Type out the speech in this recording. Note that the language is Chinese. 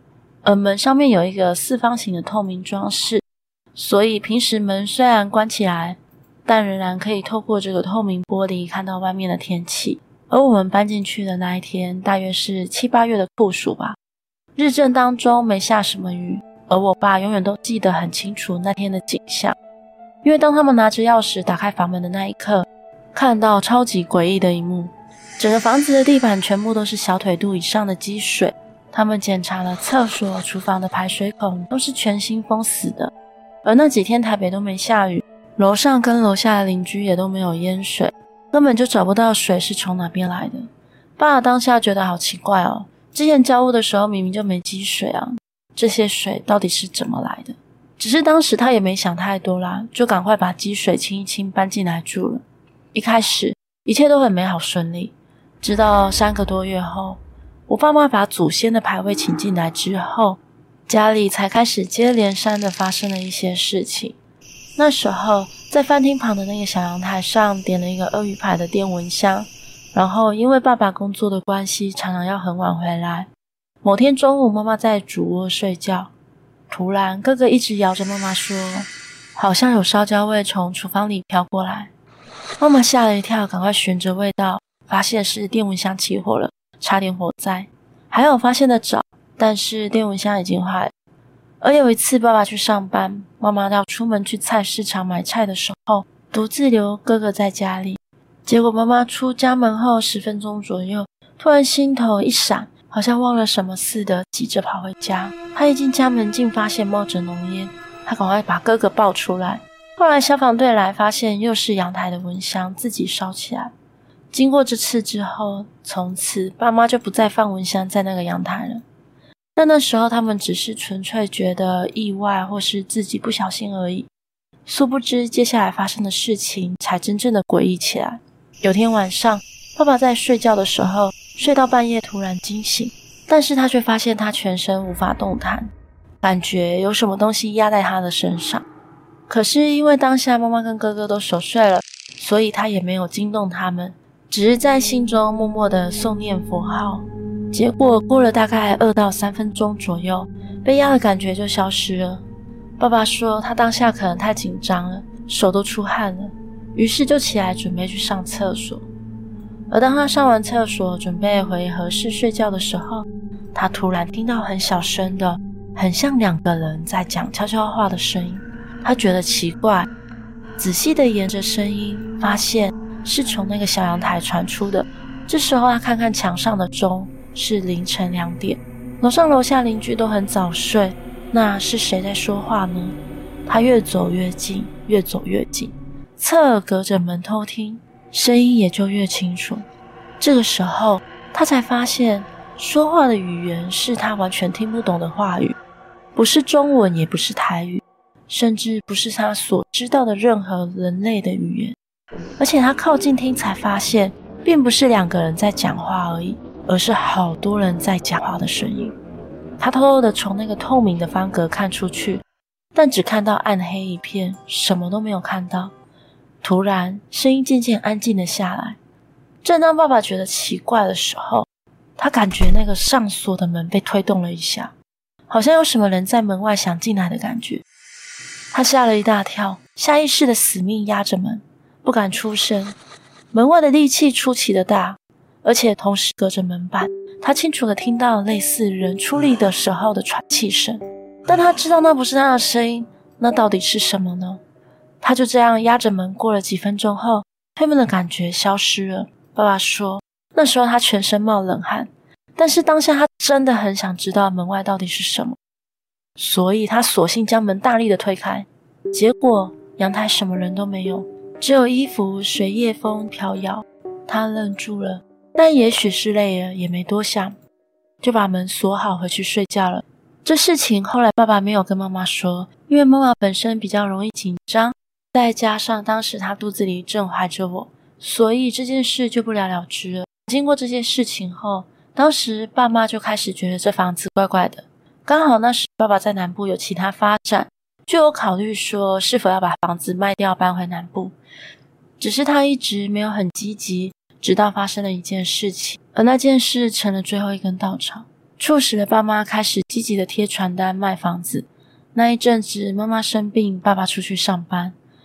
而门上面有一个四方形的透明装饰。所以平时门虽然关起来，但仍然可以透过这个透明玻璃看到外面的天气。而我们搬进去的那一天，大约是七八月的酷暑吧，日正当中没下什么雨。而我爸永远都记得很清楚那天的景象，因为当他们拿着钥匙打开房门的那一刻，看到超级诡异的一幕：整个房子的地板全部都是小腿肚以上的积水。他们检查了厕所、厨房的排水孔，都是全新封死的。而那几天台北都没下雨，楼上跟楼下的邻居也都没有淹水，根本就找不到水是从哪边来的。爸当下觉得好奇怪哦，之前交屋的时候明明就没积水啊，这些水到底是怎么来的？只是当时他也没想太多啦，就赶快把积水清一清搬进来住了。一开始一切都很美好顺利，直到三个多月后，我爸妈把祖先的牌位请进来之后。家里才开始接连三的发生了一些事情。那时候，在饭厅旁的那个小阳台上点了一个鳄鱼牌的电蚊香，然后因为爸爸工作的关系，常常要很晚回来。某天中午，妈妈在主卧睡觉，突然哥哥一直摇着妈妈说，好像有烧焦味从厨房里飘过来。妈妈吓了一跳，赶快循着味道，发现是电蚊香起火了，差点火灾，还好发现得早。但是电蚊香已经坏了。而有一次，爸爸去上班，妈妈要出门去菜市场买菜的时候，独自留哥哥在家里。结果妈妈出家门后十分钟左右，突然心头一闪，好像忘了什么似的，急着跑回家。她一进家门，竟发现冒着浓烟。她赶快把哥哥抱出来。后来消防队来，发现又是阳台的蚊香自己烧起来。经过这次之后，从此爸妈就不再放蚊香在那个阳台了。但那时候他们只是纯粹觉得意外，或是自己不小心而已。殊不知，接下来发生的事情才真正的诡异起来。有天晚上，爸爸在睡觉的时候，睡到半夜突然惊醒，但是他却发现他全身无法动弹，感觉有什么东西压在他的身上。可是因为当下妈妈跟哥哥都熟睡了，所以他也没有惊动他们，只是在心中默默的诵念佛号。结果过了大概二到三分钟左右，被压的感觉就消失了。爸爸说他当下可能太紧张了，手都出汗了，于是就起来准备去上厕所。而当他上完厕所，准备回合室睡觉的时候，他突然听到很小声的，很像两个人在讲悄悄话的声音。他觉得奇怪，仔细的沿着声音，发现是从那个小阳台传出的。这时候他看看墙上的钟。是凌晨两点，楼上楼下邻居都很早睡，那是谁在说话呢？他越走越近，越走越近，侧耳隔着门偷听，声音也就越清楚。这个时候，他才发现说话的语言是他完全听不懂的话语，不是中文，也不是台语，甚至不是他所知道的任何人类的语言。而且他靠近听，才发现并不是两个人在讲话而已，而是好多人在讲话的声音。他偷偷的从那个透明的方格看出去，但只看到暗黑一片，什么都没有看到。突然，声音渐渐安静了下来。正当爸爸觉得奇怪的时候，他感觉那个上锁的门被推动了一下，好像有什么人在门外想进来的感觉。他吓了一大跳，下意识的死命压着门，不敢出声。门外的力气出奇的大，而且同时隔着门板，他清楚的听到类似人出力的时候的喘气声。但他知道那不是他的声音，那到底是什么呢？他就这样压着门，过了几分钟后，推门的感觉消失了。爸爸说，那时候他全身冒冷汗，但是当下他真的很想知道门外到底是什么，所以他索性将门大力的推开。结果阳台什么人都没有，只有衣服随夜风飘摇。他愣住了，但也许是累了，也没多想，就把门锁好回去睡觉了。这事情后来爸爸没有跟妈妈说，因为妈妈本身比较容易紧张，再加上当时她肚子里正怀着我。所以这件事就不了了之了。经过这件事情后，当时爸妈就开始觉得这房子怪怪的。刚好那时爸爸在南部有其他发展，就有考虑说是否要把房子卖掉搬回南部。只是他一直没有很积极，直到发生了一件事情，而那件事成了最后一根稻草，促使了爸妈开始积极的贴传单卖房子。那一阵子，妈妈生病，爸爸出去上班。